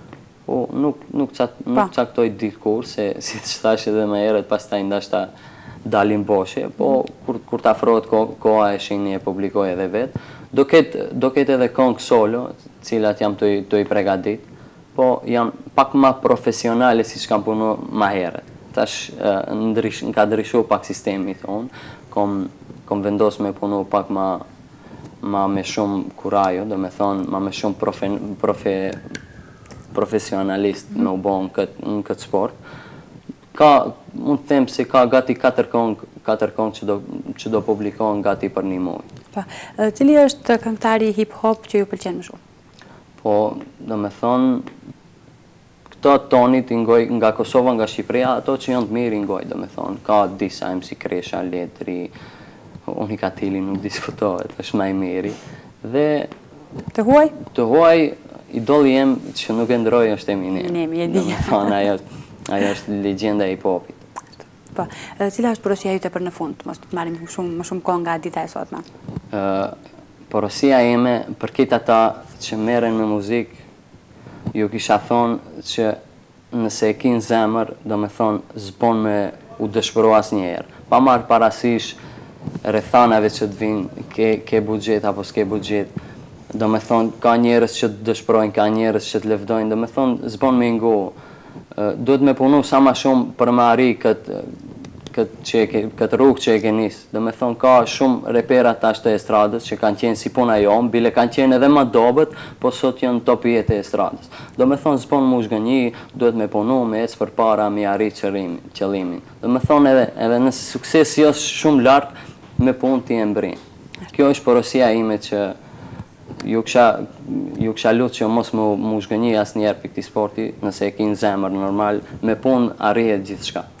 Po, nuk, nuk, nuk caktoj ditë, se si të thashë edhe më herët, pastaj ndashta dalim boshe, po mhm. kur, kur të afrohet ko, koha e shihni e publikoj edhe vetë, do ketë, do ketë edhe këngë solo, cilat jam tu, tu i pregadit, po jam pak ma profesionale si që kam punu ma herët. Tash ndrysh, më ka ndryshu pak sistemi, thonë, kom, kom vendos me punu pak ma ma me shumë kurajo, do me thonë, ma me shumë profe, profe, profesionalist me u bo në këtë, në këtë sport. Ka, mund të them se ka gati katër këngë, katër këngë që do, që do publikohen gati për një muaj. Po, cili është këngëtari hip hop që ju pëlqen më shumë? Po, do me thonë, Këto tonët i ngoj nga Kosova nga Shqipëria ato që jon të mirë i ngoj domethënë ka disa MC Kresha, Letri, Unikkatili nuk diskutohet është më i miri dhe Të huaj? Të huaj idoli jem që nuk e ndroj është Eminem. Eminem e di. Domethënë ajo është ajo është legjenda e hip hopit. Po. Edhe cila është porosia jote për në fund, të mos të marrim më shumë më shumë kohë nga dita e sotme? Ë porosia ime për krejt ata që merren me muzikë Ju kisha thonë që nëse e ke në zemër, domethënë s'bën me u dëshpëru asnjëherë. Pa marrë parasysh rrethanave që të vijnë, ke ke buxhet apo s'ke buxhet, domethënë ka njerëz që të dëshpërojnë, ka njerëz që të lëvdojnë, domethënë s'bën me i ngu Duhet me punu sa ma shumë për me arri këtë këtë që e ke këtë rrugë që e ke nis. Do me thonë ka shumë repera tash të estradës që kanë qenë si puna jonë, bile kanë qenë edhe ma dobët, po sot janë topi i estradës. Do me thonë s'bon m'u zhgënjy, duhet me punu, me ecë përpara, me arritë qërrimin, qëllimin. Do me thonë edhe edhe nëse suksesi është shumë lart, me punë ti e mbrin. Kjo është porosia ime që Ju kisha ju kisha lut që mos mu mu zhgënjy asnjëherë prej këtij sporti, nëse e ki në zemër normal, me punë arrihet gjithçka.